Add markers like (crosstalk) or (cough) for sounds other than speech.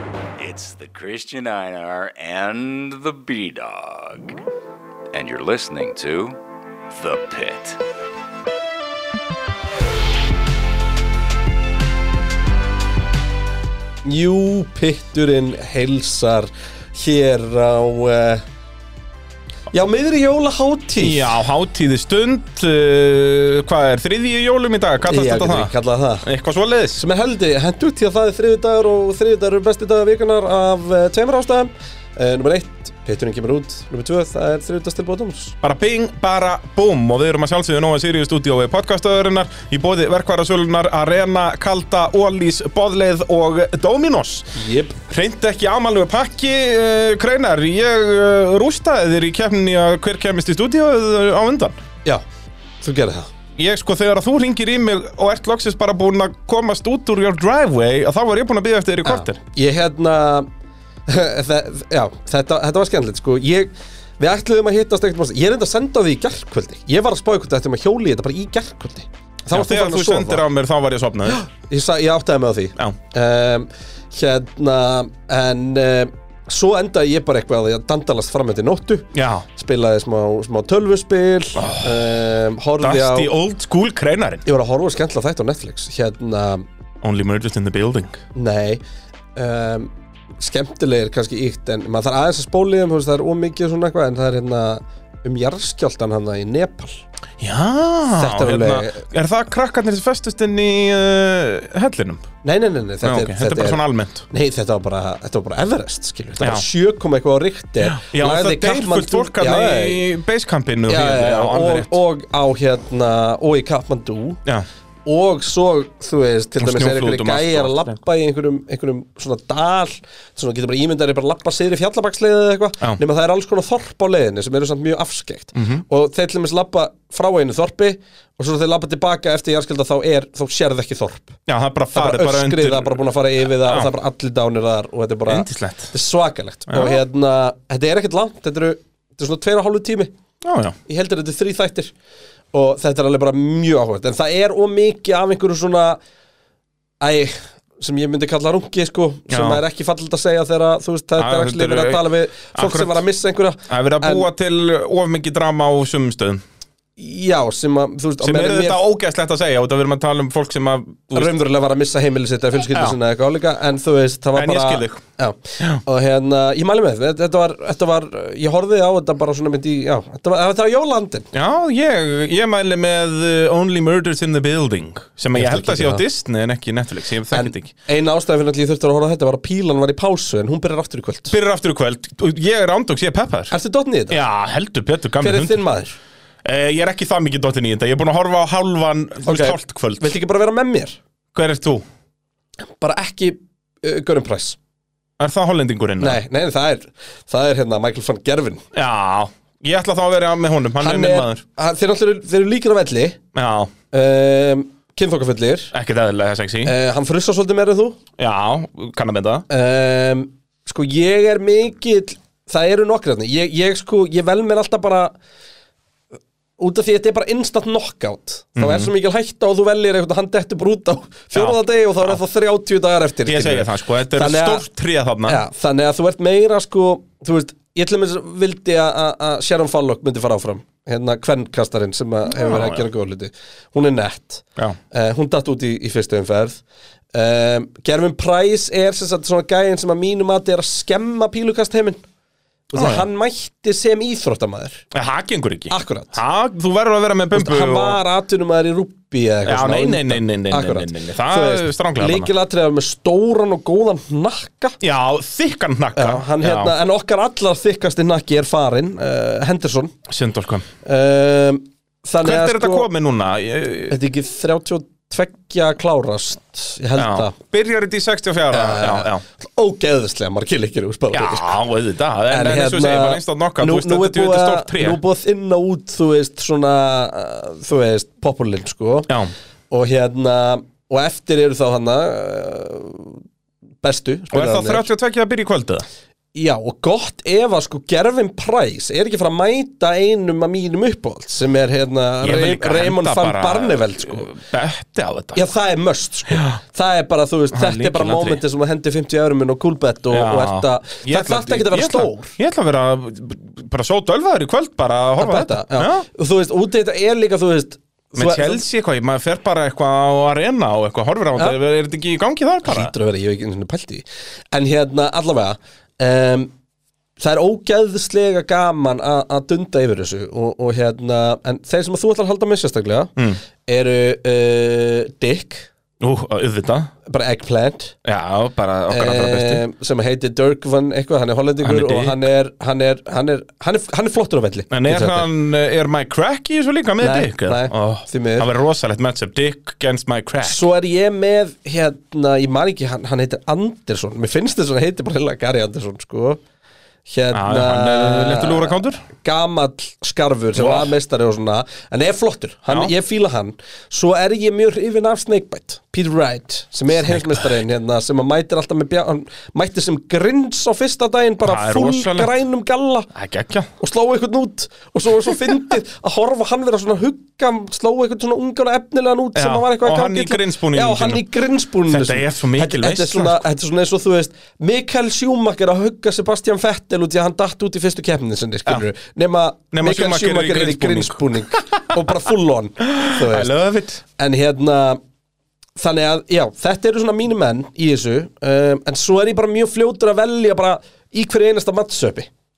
it's the Christian Einar and the B Dog. And you're listening to The Pit. Jú, pitturinn heilsar hér á uh, Já, miðri jólaháttíð Já, hátíði stund, uh, hvað er, þriðji jólum í dag, Já, kallast þetta getur það? við kallað það Eitthvað svoleiðis? sem er heldi, hendur til að það er þriðu dagur og þriðu dagur eru besti dagar vikunar af uh, tveimur ástæðum uh, Númer eitt, pitturinn kemur út Númer tvö, það er þriðu dagstilbóðums Bara bing, bara búm og við erum að sjálfsögðu Nóa Sirius stúdíói podcastaðurinnar í bóði verkvarasölunar Arena, Kalda, Ólís, Bóðleið og Dominos. Jep Hreint ekki ámalveg pakki, uh, Kreinar, ég uh, rústaði þér í keppninni að hver kemist í stúdíóið uh, á undan. Já, þú gerir það Ég sko, þegar að þú ringir í mig og ert loksins bara búin að komast út úr your driveway, að þá var ég búin að byggja eftir þér í kortir. Já, Ég hérna (laughs) þe- Já, þetta, þetta var skemmtilegt sko. ég, Við ætluðum að hittast ekkert bara- Ég er enda að senda á því í gerkvöldi Ég var að spáði hvernig þetta um að hjóli í þetta bara í gerkvöldi Þá Já, varst þú þegar farin þú að sendir sofa á mér þá var ég (gasps) sopnaði ég, sa, ég áttaði mig á því Já. um, Hérna En um, svo endaði ég bara eitthvað að ég dandalast fram eftir nóttu Já Spilaði smá, smá tölvuspil um, Horfði á Dusty old school kreinarinn Ég var að horfa skemmtilega þætt á Netflix Hérna, Only murders in the building nei um, skemmtilegir kannski íkt en maður þarf aðeins að spóli þeim, þú veist, það er ómikið svona eitthvað en það er hérna um jarðskjáltan hann í Nepal Já Þetta er hérna, alveg- Er það krakkarnir sem festust inn í uh, hellinum? Nei, nei, nei, nei þetta, Þetta, Já, ok, þetta er bara svona almennt Nei, þetta var bara, þetta var bara Everest, skilju Þetta Já. var sjö koma eitthvað á ríkti Já, það deyr fullt fólk að í basecampinu Já, já, já, og, og á hérna, og í Kathmandu já, og svo, þú veist, til Og dæmis er einhverju snjóflóðum allt gæjar og að allt, labba í einhverjum, einhverjum svona dal svona getur bara ímyndar bara að labba sér í fjallabaksleið eða Já. Mhm. eitthvað nema það er alls konar þorp á leiðinni sem eru samt mjög afskekt og þeir til dæmis labba frá einu þorpi og svo þeir labba tilbaka eftir jarðskjölda þá er, þá sérð ekki þorp já, það er bara það er farið bara bara öskrið, undir það er bara búin að fara yfir það og það er bara allir dánir þar og þetta er bara Yndislegt. þetta er svakalegt og hérna, þetta er ekkert langt þetta eru, þetta er svona tveir og hálfu tími Já, já, ég heldur þetta er þrý þættir og þetta er alveg bara mjög áhugað en það er ómikið af einhverju svona æ, sem ég myndi kalla rungi sko, sem Já. það er ekki fallið að segja þegar að, þú veist, Já, þetta er þetta ekki verið eru- að tala við fólk Akkurat. sem var að missa einhverja það er verið að En- búa til of mikið drama á sumum stöðum já, sem að, þú veist, á sem meðan eru mér- þetta ógæslegt að segja og það verðum að tala um fólk sem að þú veist, raunverulega var að missa heimili sitt eða fjölskyldu Já. sinna eða eitthvað álíka en þú veist, það var En ég bara skil þig. Já. og hérna, ég mæli með þetta þetta var, þetta var, ég horfði á þetta bara svona myndi, já, þetta var, þetta var jólandin Já, ég, ég mæli með uh, Only Murders in the Building sem ég, Ég held þekki að sé á það. Disney en ekki Netflix, ég þekki þetta ekki eina ástæðan fyrir að ég þurfti að horfa á þetta var að pílan var í pásu en hún byrjar aftur í kvöld Byrjar aftur í kvöld, og ég er ándóks, ég er peppar Ertu dottnið í þetta? Já, heldur Petur, Hver gamli er hund þinn maður? eh, Ég er ekki það mikið dottin í þetta, ég er búin að horfa á hálfan, þú veist, Ok. hálft kvöld Viltu ekki bara vera með mér? Hver er þú? Bara ekki uh, Görum Price Er það hollendingurinn? Nei, nei, nei, það er, það er hérna Michael van Gervin Já, ég ætla þá að vera með honum, hann, er minn maður hann- Þeir náttúrulega eru- þeir eru líkir á velli Já, um, Kynþokkafullir ekkert eðlilega sexy uh, Hann frussar svolítið meira en þú Já, kann að mynda það um, Sko, ég er mikill Það eru nokkri þarna ég, ég, sko, ég vel mér alltaf bara Út af því að þetta er bara instant knockout Þá er svo mikil hætta og þú veljir eitthvað Hann dettur bara út á fjóraða Mhm. Já. degi Og þá er það 30 dagar eftir Ég skilurðu. segja það sko, þetta er Þannig að- stórt tríða þarna Já, þannig að þú ert meira sko þú veist, ég til að mér vildi að- að að Sharon Fallock myndi fara áfram hérna kvennkastarinn sem að hefur verið að Já, gera góð hluti hún er nett Já. Eh, hún datt út í, í fyrstu umferð um, Gervin Price er sem sagt svona gæinn sem að mínum að er að skemma pílukast heiminn og Já, það já. hann mætti sem íþróttamæður Nei, Það gengur ekki Akkurat. ha, Þú verður að vera með bumbu hann og- var atvinnumæður í rúbbi eða Já, eitthvað svona nei, á nei, undan. nei, nei, nei, nei, Akkúrat. nei, nei, nei. Það Þú er stranglega þarna. lykilatriði að vera með stóran og góðan hnakka Já, þykkan hnakka Já, hann hérna, en okkar allar þykkasti nakki er farinn, uh, Henderson Sjöndorkvam um, Þannig sko, Hvert er þetta komið núna? Ég, Þetta er ekki 32 klárast, ég held já, það byrjar þetta í 64 Já, já, já Ógeðslega margir leikir úr Já, spilaflokki auðvitað, en, en eins og ég segi, bara einstaklega nokka, hérna- nú, þú veist, nú er þetta er búið þetta að- stórt tré Nú er búið að þinna út, þú veist, svona, uh, þú veist, populinn, sko Já, Og hérna, og eftir eru þá hana uh, bestu og er það spilararnir. 32 að byrja í kvöldið? Já, og gott ef að sko Gervin Price er ekki fara að mæta einum af mínum uppáhald sem er hérna Ég vil Ray- líka Raymond henda van bara, Barneveld sko. uh, Betti á þetta Já, það er möst sko. Það er bara, þú veist, Það er þetta er bara lykilatriði. mómentið sem þú hendir 50 eurum minn og kúlbett og, og þetta Ég Það ætla- þarf ekki að vera ég ætla- stór Ég ætla að vera bara svo dölvaður í kvöld bara að horfa á Þetta, þetta já. Já. Og þú veist, úti þetta er líka, þú veist Með Chelsea eitthvað, maður fer bara eitthvað á arena og eitthvað horfir á þetta, er er þetta ekki í gangi þar bara? Lítur að vera, ég hef ekki einhvern veginn pælt í því. En hérna, allavega um, Það er ógeðslega gaman að að dunda yfir þessu og, og hérna, en þeir sem að þú ætlar að halda með sérstaklega Mm. eru uh, Dick, Ú, auðvitað, bara Eggplant já, bara okkar allra besti um, sem heitir Dirk van eitthvað, hann er Hann er hollendingur Dick. og hann er, hann, er, hann, er, hann, er, hann er flottur á velli En er hann, er Mike Crack í þessu líka með Nei, Dick? eða? nei, Ó, því miður. Það verður rosalegt matchup, Dick against Mike Crack Svo er ég með, hérna, ég man ekki, hann, hann heitir Andersson Mér finnst þess að hann heitir bara heila Gary Andersson, sko Já, Hérna hann er léttur lúra kántur gamall skarfur sem Já. var meistari og svona en er flottur, hann, Já. ég fíla hann svo er ég mjög hrifin af Snakebite Peter Wright, sem er heimsmeistarinn hérna, sem að mætir alltaf með bjá, hann mætir sem grins á fyrsta daginn bara Það er full rosalegt. grænum galla Það er gekkja og slóa einhvern út og svo, svo fyndið að horfa hann vera svona hugga slóa einhvern svona ungan og efnilegan út sem Já, að var eitthvað og að hann gangi í illa. grinsbúningnum Já, og hann í sínum. grinsbúninu Þetta er svo mikil þetta, er veisla, sko. svona- þetta er svona eins og þú veist Mikael Schumacher að hugga Sebastian Vettel út í að hann datt út í fyrstu keppnin sinni skilur nema, Nema Mikael Schumacher er í Schumacher er í grinsbúning og bara full on (laughs) þú I veist. love it en hérna Þannig að, já, þetta eru svona mínu menn í þessu um, En svo er ég bara mjög fljótur að velja bara í hverju einasta mattsöpi